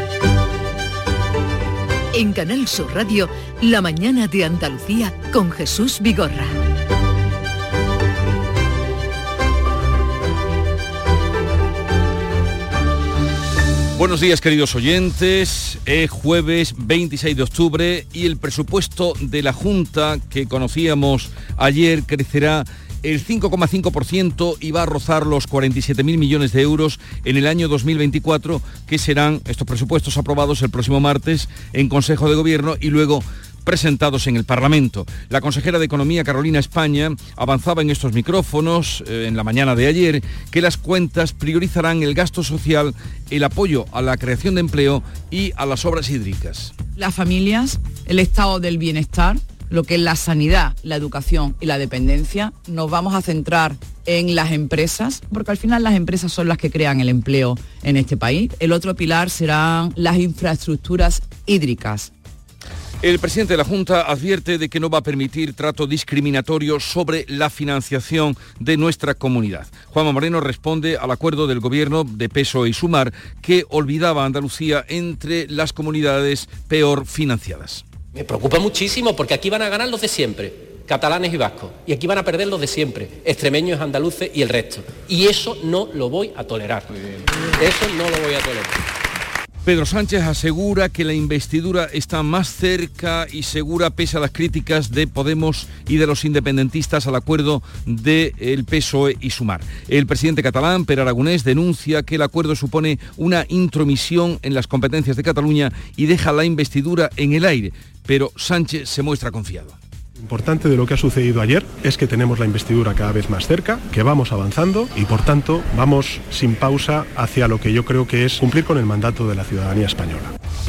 En Canal Sur Radio, La mañana de Andalucía con Jesús Vigorra. Buenos días queridos oyentes, es jueves 26 de octubre y el presupuesto de la Junta que conocíamos ayer crecerá el 5,5% y va a rozar los 47.000 millones de euros en el año 2024, que serán estos presupuestos aprobados el próximo martes en Consejo de Gobierno y luego presentados en el Parlamento. La consejera de Economía, Carolina España, avanzaba en estos micrófonos eh, en la mañana de ayer que las cuentas priorizarán el gasto social, el apoyo a la creación de empleo y a las obras hídricas. Las familias, el estado del bienestar, lo que es la sanidad, la educación y la dependencia, nos vamos a centrar en las empresas, porque al final las empresas son las que crean el empleo en este país. El otro pilar serán las infraestructuras hídricas. El presidente de la Junta advierte de que no va a permitir trato discriminatorio sobre la financiación de nuestra comunidad. Juanma Moreno responde al acuerdo del gobierno de Peso y Sumar que olvidaba Andalucía entre las comunidades peor financiadas. Me preocupa muchísimo porque aquí van a ganar los de siempre, catalanes y vascos, y aquí van a perder los de siempre, extremeños, andaluces y el resto. Y eso no lo voy a tolerar. Eso no lo voy a tolerar. Pedro Sánchez asegura que la investidura está más cerca y segura pese a las críticas de Podemos y de los independentistas al acuerdo del PSOE y Sumar. El presidente catalán, Per Aragonés, denuncia que el acuerdo supone una intromisión en las competencias de Cataluña y deja la investidura en el aire pero Sánchez se muestra confiado. Lo importante de lo que ha sucedido ayer es que tenemos la investidura cada vez más cerca, que vamos avanzando y por tanto vamos sin pausa hacia lo que yo creo que es cumplir con el mandato de la ciudadanía española.